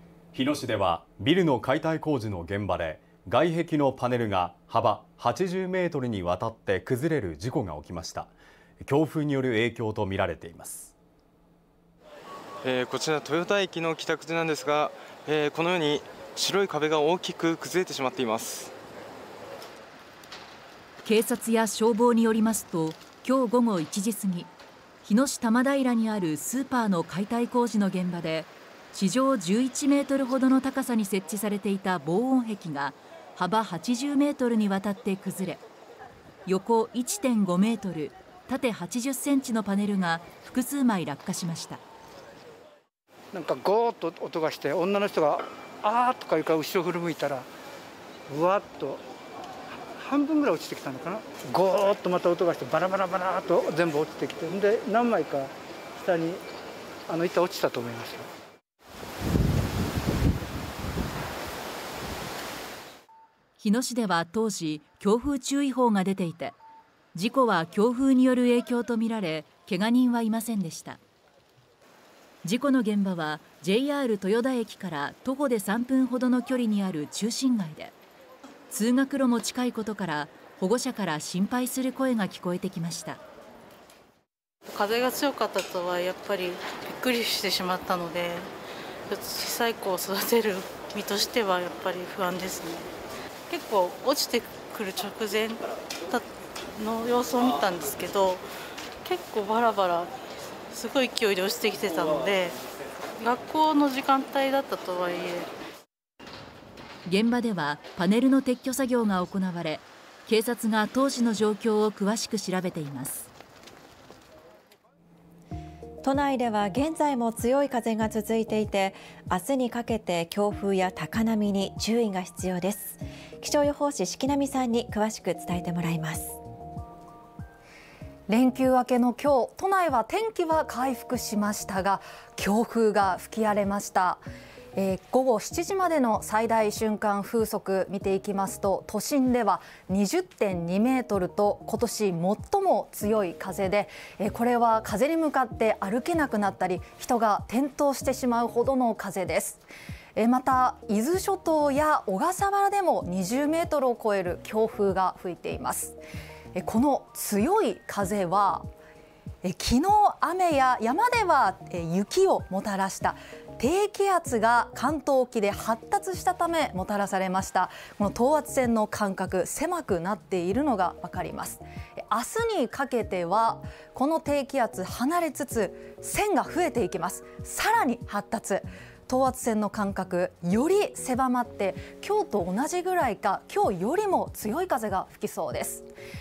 日野市ではビルの解体工事の現場で外壁のパネルが幅80メートルにわたって崩れる事故が起きました。強風による影響とみられています、えー、こちら豊田駅の北口なんですが、えー、このように白い壁が大きく崩れてしまっています。警察や消防によりますと今日午後1時過ぎ日野市玉平にあるスーパーの解体工事の現場で地上11メートルほどの高さに設置されていた防音壁が幅80メートルにわたって崩れ横1.5メートル縦80センチのパネルが複数枚落下しました。なんかゴーッと音がして女の人があーとかいうか後ろ振り向いたらうわっと半分ぐらい落ちてきたのかな。ゴーッとまた音がしてバラバラバラと全部落ちてきてで何枚か下にあの板落ちたと思いますよ。日野市では当時強風注意報が出ていて事故は強風による影響とみられけが人はいませんでした。事故の現場は JR 豊田駅から徒歩で3分ほどの距離にある中心街で通学路も近いことから保護者から心配する声が聞こえてきました。風が強かったとはやっぱりびっくりしてしまったので小さい子を育てる身としてはやっぱり不安ですね。結構落ちてくる直前の様子を見たんですけど結構バラバラすごい勢いで落ちてきてたので学校の時間帯だったとはいえ現場ではパネルの撤去作業が行われ警察が当時の状況を詳しく調べています。都内では現在も強い風が続いていて明日にかけて強風や高波に注意が必要です。気象予報士敷波さんに詳しく伝えてもらいます。連休明けの今日都内は天気は回復しましたが強風が吹き荒れましたえー、午後7時までの最大瞬間風速見ていきますと都心では20.2メートルと今年最も強い風で、えー、これは風に向かって歩けなくなったり人が転倒してしまうほどの風です。えまた伊豆諸島や小笠原でも20メートルを超える強風が吹いていますこの強い風は昨日雨や山では雪をもたらした低気圧が関東沖で発達したためもたらされました。この等圧線の間隔狭くなっているのがわかります。明日にかけてはこの低気圧離れつつ線が増えていきます。さらに発達。等圧線の間隔より狭まって今日と同じぐらいか今日よりも強い風が吹きそうです。